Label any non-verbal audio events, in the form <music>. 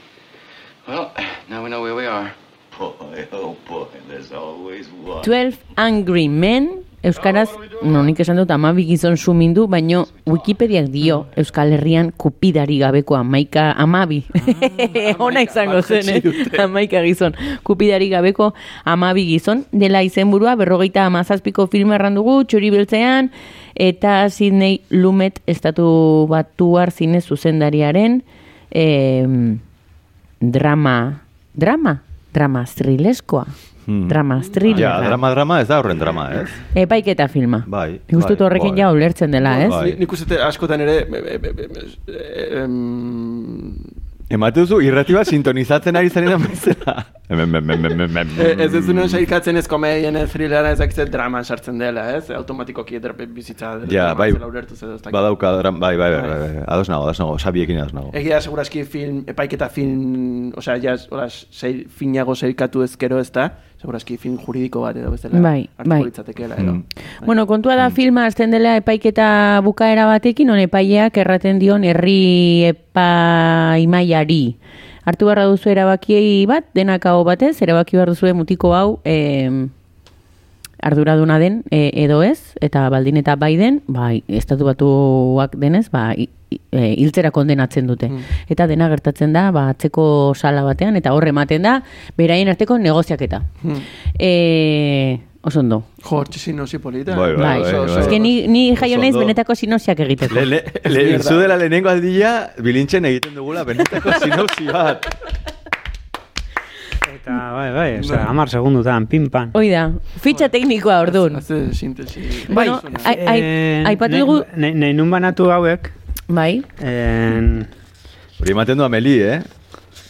Well, now we know where we are. Boy, oh boy, there's always one. 12 Angry Men, Euskaraz, no, nik esan dut amabi gizon sumindu, baino Wikipediak dio Euskal Herrian kupidari gabeko amaika, amabi. <laughs> Ona izango zen, eh? amaika gizon. Kupidari gabeko amabi gizon, dela izenburua berrogeita amazazpiko filma errandugu, txori beltzean, eta Sidney Lumet estatu batuar zine zuzendariaren em, drama, drama, drama thrileskoa. Hmm. Drama thriller. Ja, drama, drama, ez da horren drama, ez? Epaiketa filma. Bai, Nik bai, horrekin bai. ja ulertzen dela, ez? Bai. Ni- Nik uste askotan ere e, e, e, e, em, Emate duzu, irrati bat sintonizatzen ari zaren <laughs> bezala. Em, em, em, em, em, em, E, ez ez duen saikatzen ez komedien ez thrillera ezakizet draman sartzen dela, ez? Automatikoki edrape bizitza dela. Ja, bai, ulertu ez badauka, dram- bai, bai, bai, bai, bai, ados nago, ados nago, sabiekin ados nago. Egia da, segurazki film, epaiketa film, osea, ja, hola, sei, finago zeikatu ezkero ez da, segurazki film juridiko bat edo bezala. Bai, bai. litzatekeela, edo. Mm. Bueno, kontua da filma azten dela epaiketa bukaera batekin, on epaileak erraten dion herri epaimaiari. Hartu beharra duzu erabakiei bat, denak hau batez, erabaki behar duzu mutiko hau em, arduraduna den e, edo ez, eta baldin eta bai den, bai, estatu batuak denez, ba, e, hiltzera kondenatzen dute. Mm. Eta dena gertatzen da, ba, atzeko sala batean, eta horre ematen da, beraien arteko negoziaketa. Hmm. E, oso ondo. Jo, hortxe sinosi polita. Bai, bai, Bai, bai, oso- bai. Ez que ni, ni jaio naiz benetako sinosiak egiteko. Le, le, le, zu dela lehenengo aldia, bilintzen egiten dugula, benetako sinopsi bat. <laughs> Eta, bai, bai, osea, amar segundutan, pim, pan. Hoi da, fitxa teknikoa ordun. Haze sintesi. Bueno, Zuna. ai- ai- Eh, aipatu dugu- nahi nun banatu hauek, Bai, en... Hori ematen du Ameli, eh?